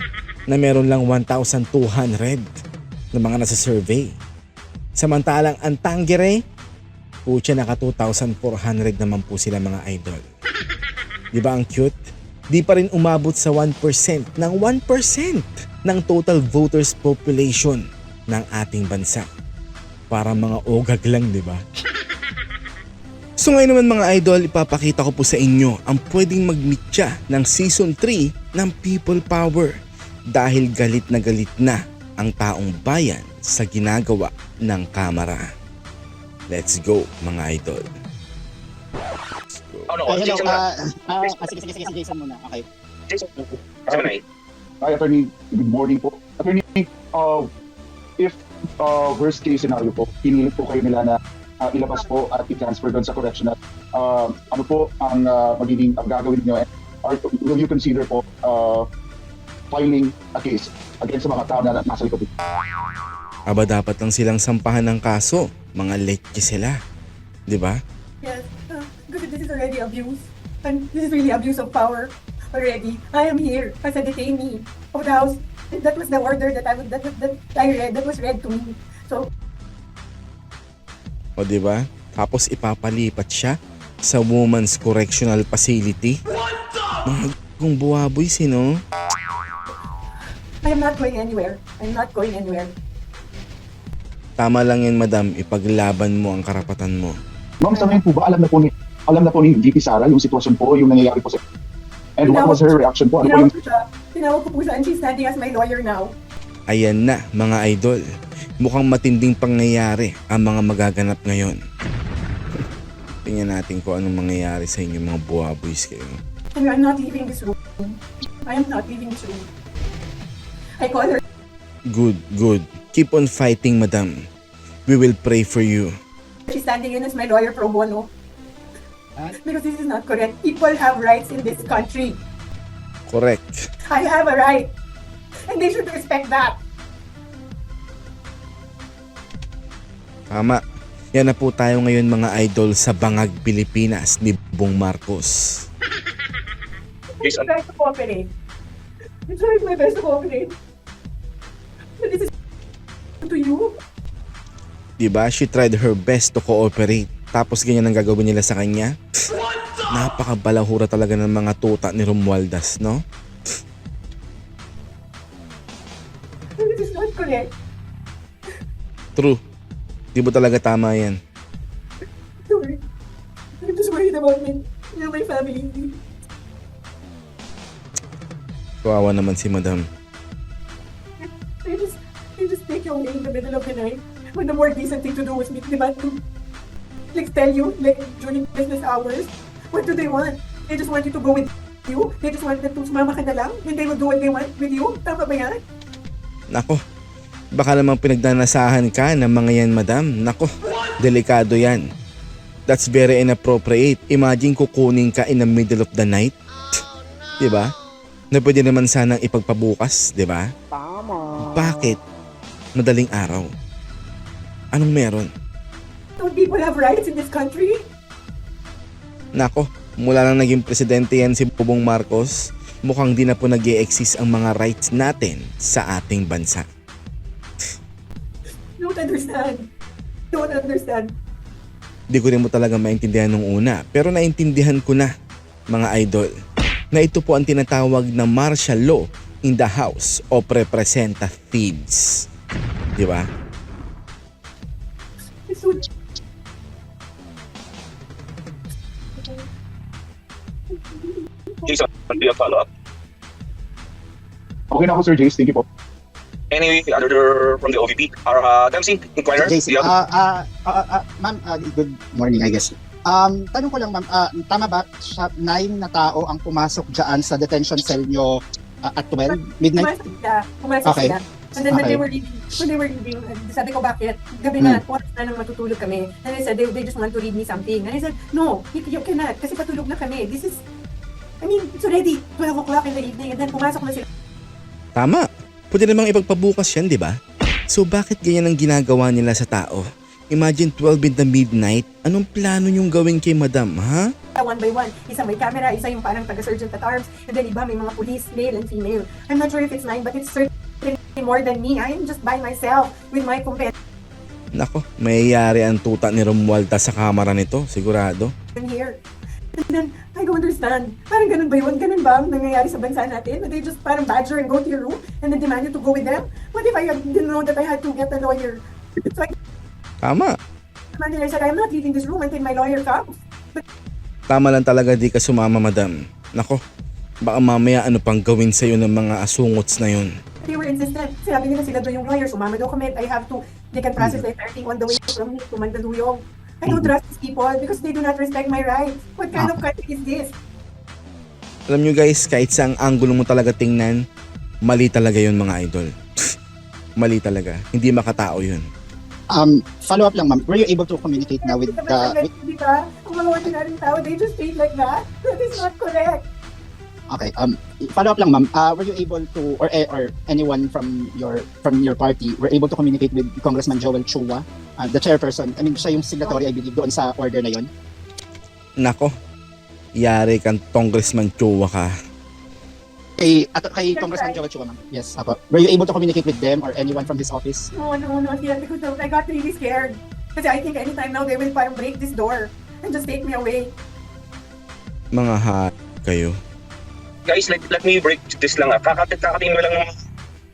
na meron lang 1,200 na mga nasa survey. Samantalang ang Tangere, putya naka 2,400 naman po sila mga idol. Di ba ang cute? Di pa rin umabot sa 1% ng 1% ng total voters population ng ating bansa. Para mga ogag lang, di ba? So ngayon naman mga idol, ipapakita ko po sa inyo ang pwedeng magmitya ng Season 3 ng People Power dahil galit na galit na ang taong bayan sa ginagawa ng kamera. Let's go mga idol. Ano ko? Ay, hello. Jason ah, ah, sige, sige, sige, si Jason muna. Okay. Jason. Jason na eh. Hi, Attorney. Good morning po. Attorney, uh, if uh, worst case scenario po, pinilit po kayo nila na uh, ilabas po at i-transfer doon sa correctional, uh, ano po ang uh, magiging ang gagawin nyo? And are, will you consider po uh, filing a case against sa mga tao na nasa likod? Aba dapat lang silang sampahan ng kaso. Mga leke sila. Di ba? Yes, uh, because this is already abuse. And this is really abuse of power already. I am here as a detainee of the house. That was the order that I would, that, that I read, that was read to me. So O di ba? Tapos ipapalipat siya sa Women's Correctional Facility. Mga kung buwaboy sino? I am not going anywhere. I'm not going anywhere. Tama lang yan madam, ipaglaban mo ang karapatan mo. Ma'am, sa ngayon po ba, alam na po ni, alam na po ni VP Sara yung sitwasyon po, yung nangyayari po sa... And what was her reaction po? Ano po yung... Tinawag ko po siya and she's standing as my lawyer now. Ayan na mga idol, mukhang matinding pangyayari ang mga magaganap ngayon. Tingnan natin kung anong mangyayari sa inyo mga buwaboys kayo. And I'm not leaving this room. I am not leaving this room. I call her Good, good. Keep on fighting madam. We will pray for you. She's standing in as my lawyer pro bono. Ah? Because this is not correct. People have rights in this country. Correct. I have a right. And they should respect that. Tama. Yan na po tayo ngayon mga idol sa Bangag Pilipinas ni Bong Marcos. I tried to cooperate. I tried my best to cooperate. But this is to you. Diba? She tried her best to cooperate. Tapos ganyan ang gagawin nila sa kanya. Napakabalahura talaga ng mga tuta ni Romualdez, no? True. Di ba talaga tama yan? Sorry. I'm just worried about me. You know, my family. Kawawa naman si madam. They just, they just take you away in the middle of the night when the more decent thing to do was meet them at to, like, tell you, like, during business hours, what do they want? They just want you to go with you? They just want them to sumama ka na lang and they will do what they want with you? Tama ba yan? Nako, baka naman pinagdanasahan ka ng mga yan madam. Nako, delikado yan. That's very inappropriate. Imagine kukunin ka in the middle of the night. Di ba? Na pwede naman sanang ipagpabukas, di ba? Tama. Bakit? Madaling araw. Anong meron? Don't people have rights in this country? Nako, mula nang naging presidente yan si Bobong Marcos, mukhang di na po nag exist ang mga rights natin sa ating bansa. Don't understand. Don't understand. Di ko rin mo talaga maintindihan nung una, pero naintindihan ko na, mga idol, na ito po ang tinatawag na martial law in the House of Representatives. Di ba? So Jason, do you have follow-up? Okay na ako, Sir Jace. Thank you po. Any other from the OVP? Or uh, Dempsey, Inquirer? Have- ah, ah, ah, ah, ma'am, ah, good morning, I guess. Um, tanong ko lang, ma'am, ah, tama ba siya, nine na tao ang pumasok dyan sa detention cell nyo ah, at 12, midnight? Pumasok sila. Pumasok Okay. sila. And then when Okay. they were leaving, when they were leaving, uh, sabi ko bakit? Gabi na, oras na nang matutulog kami. And I said, they, they just want to read me something. And I said, no, you, you cannot. Kasi patulog na kami. This is, I mean, it's already 12 o'clock in the evening. And then pumasok na sila. Tama. Pwede namang ipagpabukas yan, di ba? So bakit ganyan ang ginagawa nila sa tao? Imagine 12 in the midnight, anong plano nyong gawin kay madam, ha? one by one. Isa may camera, isa yung parang taga-sergeant at arms, and then iba may mga police, male and female. I'm not sure if it's nine, but it's certainly more than me. I am just by myself with my companion Nako, mayayari ang tuta ni Romualda sa kamera nito, sigurado. Understand. Parang ganun ba yun? Ganun ba ang nangyayari sa bansa natin? They just parang badger and go to your room and then demand you to go with them? What if I didn't know that I had to get a lawyer? So I Tama. demanded, I said, I'm not leaving this room until my lawyer comes. Tama lang talaga di ka sumama, madam. Nako, baka mamaya ano pang gawin sa'yo ng mga asungots na yun. They were insistent. Sinabi nila sila doon yung lawyer, sumama daw kami. I have to, they can process the entire thing on the way from here to Mandaluyong. I don't trust these people because they do not respect my rights. What kind of country is this? Alam nyo guys, kahit sa ang angulo mo talaga tingnan, mali talaga yun mga idol. mali talaga. Hindi makatao yun. Um, follow up lang, ma'am. Were you able to communicate na with the... With? Kung mga ordinaryong tao, they just treat like that. That is not correct. okay, um, follow up lang, ma'am. Uh, were you able to, or eh, or anyone from your from your party, were able to communicate with Congressman Joel Chua, uh, the chairperson? I mean, siya yung signatory, I believe, doon sa order na yon. Nako, yari kang congressman Chua ka. Kay, at, kay Congressman Joel Chua, ma'am. Yes, apo. Were you able to communicate with them or anyone from his office? No, no, not yet because I got really scared. Kasi I think anytime now they will parang break this door and just take me away. Mga ha kayo. Guys, let, let me break this lang. ah. Kakatit kakating mo lang